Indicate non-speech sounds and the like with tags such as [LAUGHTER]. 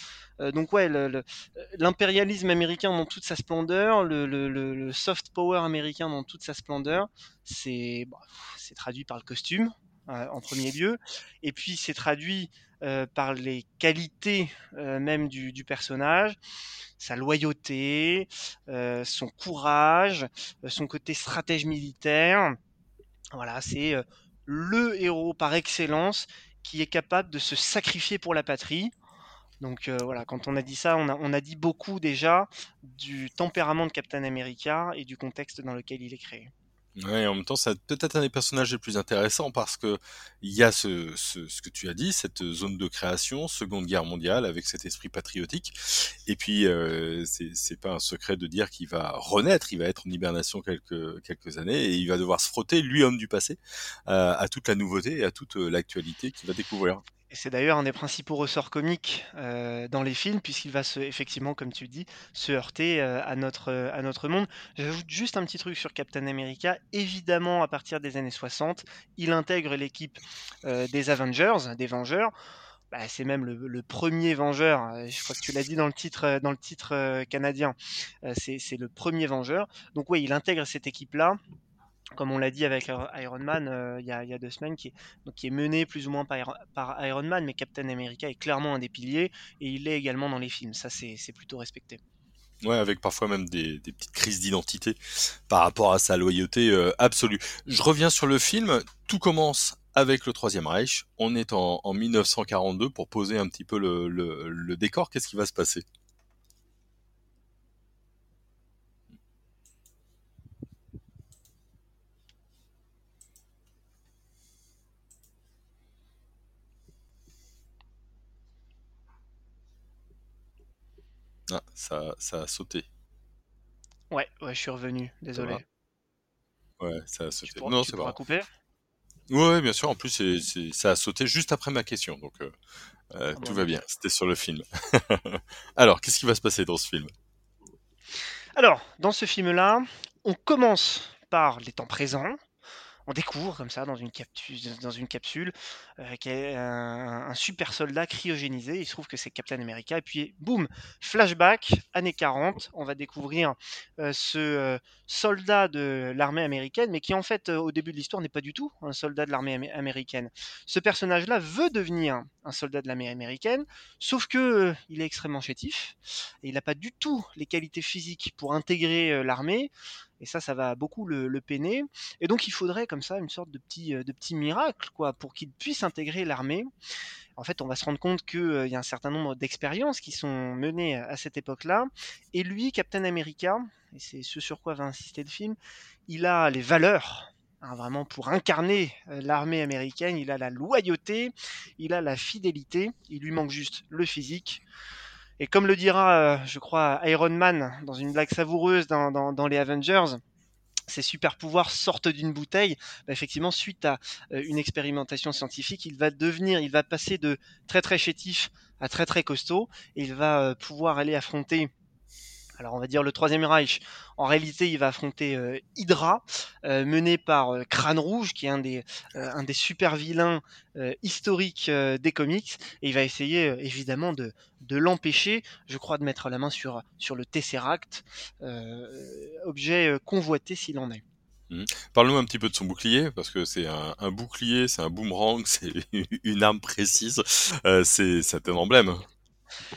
Donc ouais, l'impérialisme américain dans toute sa splendeur, le, soft power américain dans toute sa splendeur, c'est c'est traduit par le costume en premier lieu, et puis c'est traduit euh, par les qualités euh, même du, personnage, sa loyauté, euh, son courage, son côté stratège militaire. Voilà, c'est le héros par excellence qui est capable de se sacrifier pour la patrie. Donc voilà, quand on a dit ça, on a, dit beaucoup déjà du tempérament de Captain America et du contexte dans lequel il est créé. Ouais, en même temps, c'est peut-être un des personnages les plus intéressants parce que il y a ce, ce, que tu as dit, cette zone de création, Seconde Guerre mondiale, avec cet esprit patriotique. Et puis, euh, c'est pas un secret de dire qu'il va renaître, il va être en hibernation quelques quelques années et il va devoir se frotter, lui homme du passé, à toute la nouveauté et à toute l'actualité qu'il va découvrir. C'est d'ailleurs un des principaux ressorts comiques euh, dans les films, puisqu'il va se, effectivement, comme tu dis, se heurter euh, à, notre, euh, à notre monde. J'ajoute juste un petit truc sur Captain America. Évidemment, à partir des années 60, il intègre l'équipe des Avengers, des Vengeurs. Bah, c'est même le, premier Vengeur. Je crois que tu l'as dit dans le titre canadien. c'est le premier Vengeur. Donc oui, il intègre cette équipe-là comme on l'a dit avec Iron Man euh, il y, a deux semaines, qui est, est mené plus ou moins par, Iron Man, mais Captain America est clairement un des piliers et il l'est également dans les films. Ça, c'est plutôt respecté. Ouais, avec parfois même des, petites crises d'identité par rapport à sa loyauté euh, absolue. Je reviens sur le film. Tout commence avec le Troisième Reich. On est en, 1942 pour poser un petit peu le décor. Qu'est-ce qui va se passer? Ah, ça, ça a sauté. Ouais, ouais, je suis revenu, désolé. Ouais, ça a sauté. non, c'est pas. couper? Ouais, bien sûr. En plus, c'est, ça a sauté juste après ma question, donc euh, euh, ah tout va bien. C'était sur le film. [LAUGHS] Alors, qu'est-ce qui va se passer dans ce film? Alors, dans ce film-là, on commence par les temps présents, on découvre comme ça dans une, capsule, euh, un, super soldat cryogénisé. Il se trouve que c'est Captain America. Et puis, boum, flashback, années 40. On va découvrir euh, ce euh, soldat de l'armée américaine, mais qui en fait, au début de l'histoire, n'est pas du tout un soldat de l'armée américaine. Ce personnage-là veut devenir un soldat de l'armée américaine, sauf que il est extrêmement chétif et il n'a pas du tout les qualités physiques pour intégrer l'armée. Et ça, ça va beaucoup le, peiner. Et donc, il faudrait comme ça une sorte de petit, euh, de petit miracle, quoi, pour qu'il puisse intégrer l'armée. En fait, on va se rendre compte qu'il euh, y a un certain nombre d'expériences qui sont menées à cette époque-là. Et lui, Captain America, et c'est ce sur quoi va insister le film, il a les valeurs hein, vraiment pour incarner euh, l'armée américaine. Il a la loyauté, il a la fidélité, il lui manque juste le physique. Et comme le dira, euh, je crois, Iron Man dans une blague savoureuse dans, les Avengers, ces super pouvoirs sortent d'une bouteille. Bah, effectivement, suite à euh, une expérimentation scientifique, il va devenir, il va passer de très très chétif à très très costaud, et il va euh, pouvoir aller affronter alors on va dire le troisième Reich, en réalité il va affronter euh, Hydra, euh, mené par euh, Crâne Rouge, qui est un des, un des super vilains historiques des comics, et il va essayer évidemment de, de l'empêcher, je crois, de mettre la main sur, sur le Tesseract, objet convoité s'il en est. Mmh. Parle-nous un petit peu de son bouclier, parce que c'est un, bouclier, c'est un boomerang, [LAUGHS] c'est une arme précise, c'est un emblème.